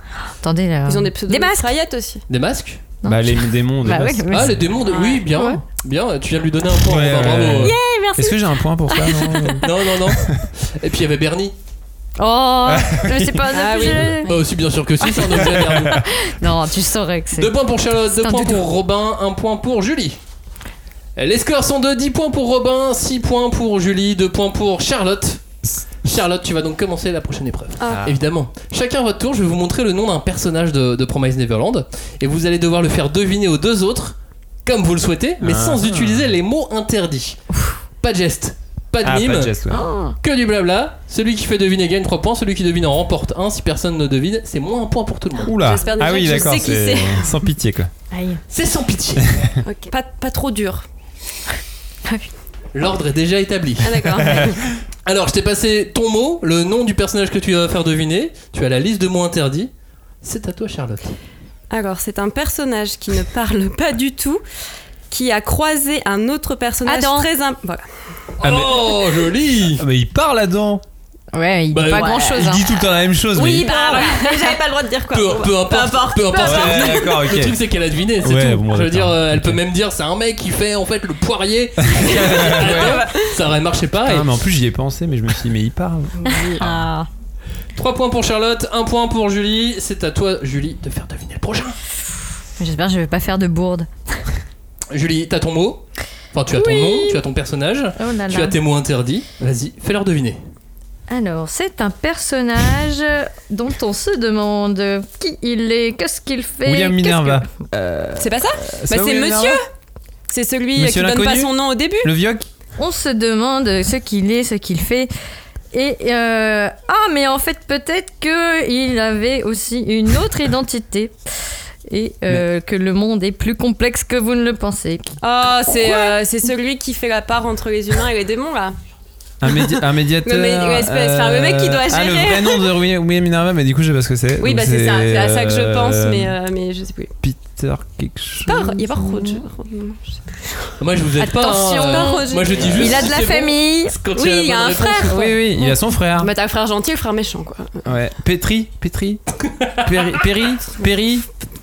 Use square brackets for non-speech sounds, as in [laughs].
Attendez là. Ils ont des pseudos Des de masques. mitraillettes aussi. Des masques Non. Bah, les démons. Bah dépassent. oui, mais Ah c'est- les démons de... Oui bien. Ouais. Bien, tu viens de lui donner un point. Ouais, Bah, enfin, ouais, bravo. ouais. merci. Est-ce que j'ai un point pour ça [laughs] non Non, non, non. Et puis il y avait Bernie. [laughs] Oh, je sais pas. Ah oui. je- Bah aussi bien sûr que si, c'est un objet Bernie. Non, tu saurais que c'est. Deux points pour Charlotte, deux C'est un points doudou. pour Robin, un point pour Julie. Les scores sont de 10 points pour Robin, 6 points pour Julie, 2 points pour Charlotte. Charlotte, tu vas donc commencer la prochaine épreuve. Ah. Évidemment. Chacun à votre tour, je vais vous montrer le nom d'un personnage de, de Promise Neverland. Et vous allez devoir le faire deviner aux deux autres, comme vous le souhaitez, mais Ah. sans utiliser les mots interdits. Pas de geste, pas de Ah, mime, pas de geste, ouais. que du blabla. Celui qui fait deviner gagne 3 points, celui qui devine en remporte 1. Si personne ne devine, c'est moins un point pour tout le monde. Oula. J'espère déjà Ah oui, que je d'accord. sais qui C'est [laughs] sans pitié, quoi. Aïe. C'est sans pitié. [laughs] Ok. Pas, pas trop dur. L'ordre est déjà établi. Ah d'accord. Alors, je t'ai passé ton mot, le nom du personnage que tu vas faire deviner. Tu as la liste de mots interdits. C'est à toi, Charlotte. Alors, c'est un personnage qui ne parle pas du tout, qui a croisé un autre personnage Adam. très imp... Voilà. Ah, mais- Oh, joli Ah, mais il parle là-dedans. Ouais, il dit Bah, pas hein. ouais. grand chose. Il dit tout le temps la même chose. hein. Oui, mais- bah, voilà. Mais j'avais pas le droit de dire quoi. peu, Bon, peu bah, importe, peu importe. Ouais, d'accord, ok. Le truc c'est qu'elle a deviné, c'est Ouais, tout. bon, Je veux dire, d'accord. euh, elle Ok. peut même dire c'est un mec qui fait en fait le [laughs] poirier. Ça aurait marché pareil. Ah, mais en plus, j'y ai pensé, mais je me suis dit, mais il parle. bah. Ah. 3 points pour Charlotte, 1 point pour Julie. C'est à toi, Julie, de faire deviner le prochain. J'espère que je vais pas faire de bourde. Julie, t'as ton mot. Enfin, tu as ton nom, tu as ton personnage, Oh là tu as tes mots interdits. Vas-y, fais-leur deviner. Alors, c'est un personnage dont on se demande qui il est, qu'est-ce qu'il fait. William qu'est-ce Minerva. que- C'est pas ça C'est Bah, pas c'est William monsieur Minerva C'est celui Monsieur qui donne l'inconnu pas son nom au début Le vieux On se demande ce qu'il est, ce qu'il fait. Et euh, ah, mais en fait, peut-être que il avait aussi une autre identité. Et euh, que le monde est plus complexe que vous ne le pensez. Oh, c'est euh, c'est celui qui fait la part entre les humains et les démons là. Un, médi- un médiateur. Le mé- ouais, c'est pas- c'est un mec qui doit Ah, le gérer. vrai nom de William William Minerva, mais du coup, je sais pas ce que c'est. Oui, Donc bah c'est ça, c'est à ça que je pense, euh, mais, euh, mais je sais plus. Peter quelque chose. Pas, il y a pas Roger. non, je sais Moi je vous aide pas. Attention, hein, pas euh, Roger. Moi je dis juste. Il a si de la c'est bon. famille. Quand Oui, tu as la il y a bonne un réponse. frère. Oui, oui, il a son frère. pas. Bah t'as le frère gentil et le frère méchant quoi. Ouais. Petri Petri Perry Perry Perry